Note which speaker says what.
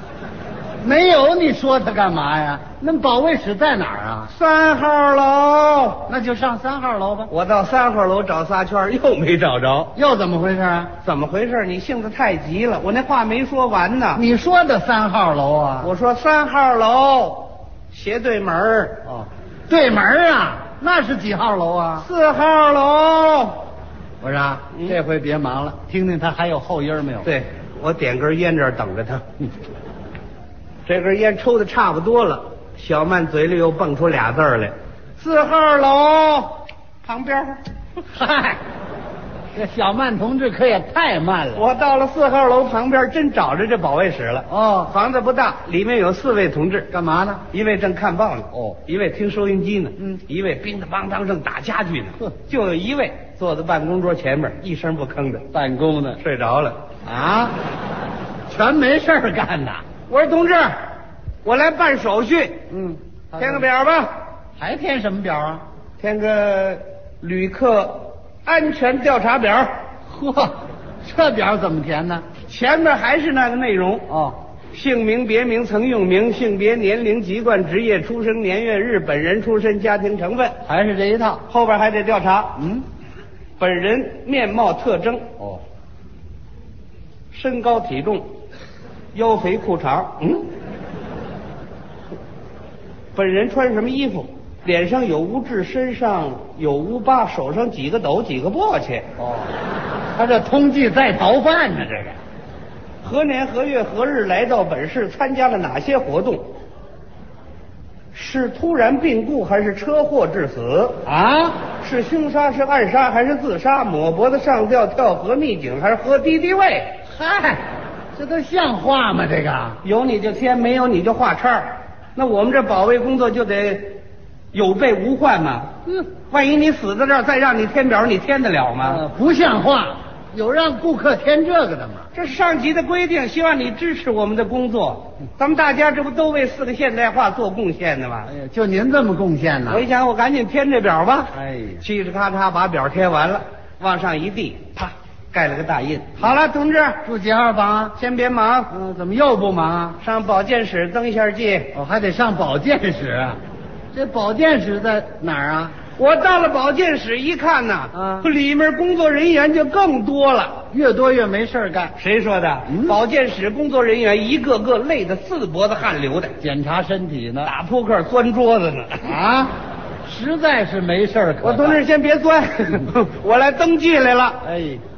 Speaker 1: 没有，你说它干嘛呀？那保卫室在哪儿啊？
Speaker 2: 三号楼。
Speaker 1: 那就上三号楼吧。
Speaker 2: 我到三号楼找仨圈儿，又没找着，
Speaker 1: 又怎么回事啊？
Speaker 2: 怎么回事？你性子太急了，我那话没说完呢。
Speaker 1: 你说的三号楼啊？
Speaker 2: 我说三号楼斜对门儿
Speaker 1: 哦，对门儿啊，那是几号楼啊？
Speaker 2: 四号楼。
Speaker 1: 我说啊
Speaker 2: 嗯
Speaker 1: 这回别忙了，听听他还有后音儿没有？，
Speaker 2: 对，我点根烟这儿等着他。 这根烟抽的差不多了，小曼嘴里又蹦出俩字儿来：四号楼旁边儿。
Speaker 1: 嗨，这小曼同志可也太慢了。
Speaker 2: 我到了四号楼旁边儿，真找着这保卫室了。
Speaker 1: 哦，
Speaker 2: 房子不大，里面有四位同志。
Speaker 1: 干嘛呢？
Speaker 2: 一位正看报呢，
Speaker 1: 哦
Speaker 2: 一位听收音机呢，
Speaker 1: 嗯
Speaker 2: 一位乒当乓当正打家具呢
Speaker 1: 呵，
Speaker 2: 就有一位坐在办公桌前面一声不吭的
Speaker 1: 办公呢。
Speaker 2: 睡着了。
Speaker 1: 啊，全没事儿干呐。
Speaker 2: 我说同志，我来办手续，
Speaker 1: 嗯，
Speaker 2: 填个，表吧，
Speaker 1: 还填什么表啊？
Speaker 2: 填个旅客安全调查表，
Speaker 1: 呵，这表怎么填呢？
Speaker 2: 前面还是那个内容。
Speaker 1: 哦，
Speaker 2: 姓名、别名、曾用名、性别、年龄、籍贯、职业、出生年月日、本人出身、家庭成分，
Speaker 1: 还是这一套。
Speaker 2: 后边还得调查
Speaker 1: 嗯，
Speaker 2: 本人面貌特征、
Speaker 1: 哦，
Speaker 2: 身高体重、腰肥裤长。嗯，本人穿什么衣服？脸上有污痣，身上有污疤，手上几个斗，几个簸箕。
Speaker 1: 哦，他这通缉在逃犯呢，这个。
Speaker 2: 何年何月何日来到本市？参加了哪些活动？是突然病故还是车祸致死？
Speaker 1: 啊，
Speaker 2: 是凶杀是暗杀还是自杀？抹脖子上吊、跳河溺井还是喝敌敌畏？
Speaker 1: 嗨，这都像话吗？这个
Speaker 2: 有你就添，没有你就画叉儿。那我们这保卫工作就得有备无患嘛。
Speaker 1: 嗯，嗯
Speaker 2: 万一你死在这儿，再让你填表，你填得了吗？
Speaker 1: 呃不像话。有让顾客添这个的吗？
Speaker 2: 这是上级的规定，希望你支持我们的工作。咱们大家这不都为四个现代化做贡献呢吗
Speaker 1: 哎？呀，就您这么贡献呢
Speaker 2: 我？一想，我赶紧填这表吧。
Speaker 1: 哎呀
Speaker 2: 嘁哧咔嚓把表填完了，往上一递，啪，盖了个大印。好了，同志，
Speaker 1: 住几号房啊？
Speaker 2: 先别忙，
Speaker 1: 嗯，怎么又不忙啊？
Speaker 2: 上保健室登一下记。
Speaker 1: 我、还得上保健室啊。这保健室在哪儿啊？
Speaker 2: 我到了保健室一看呐，
Speaker 1: 啊
Speaker 2: 里面工作人员就更多了。
Speaker 1: 越多越没事儿干，
Speaker 2: 谁说的？
Speaker 1: 嗯
Speaker 2: 保健室工作人员一个个累得四脖子汗流的，
Speaker 1: 检查身体呢。
Speaker 2: 打扑克钻桌子呢。
Speaker 1: 啊，实在是没事儿可
Speaker 2: 我
Speaker 1: 干
Speaker 2: 同志，先别 钻，我来登记来了，
Speaker 1: 哎，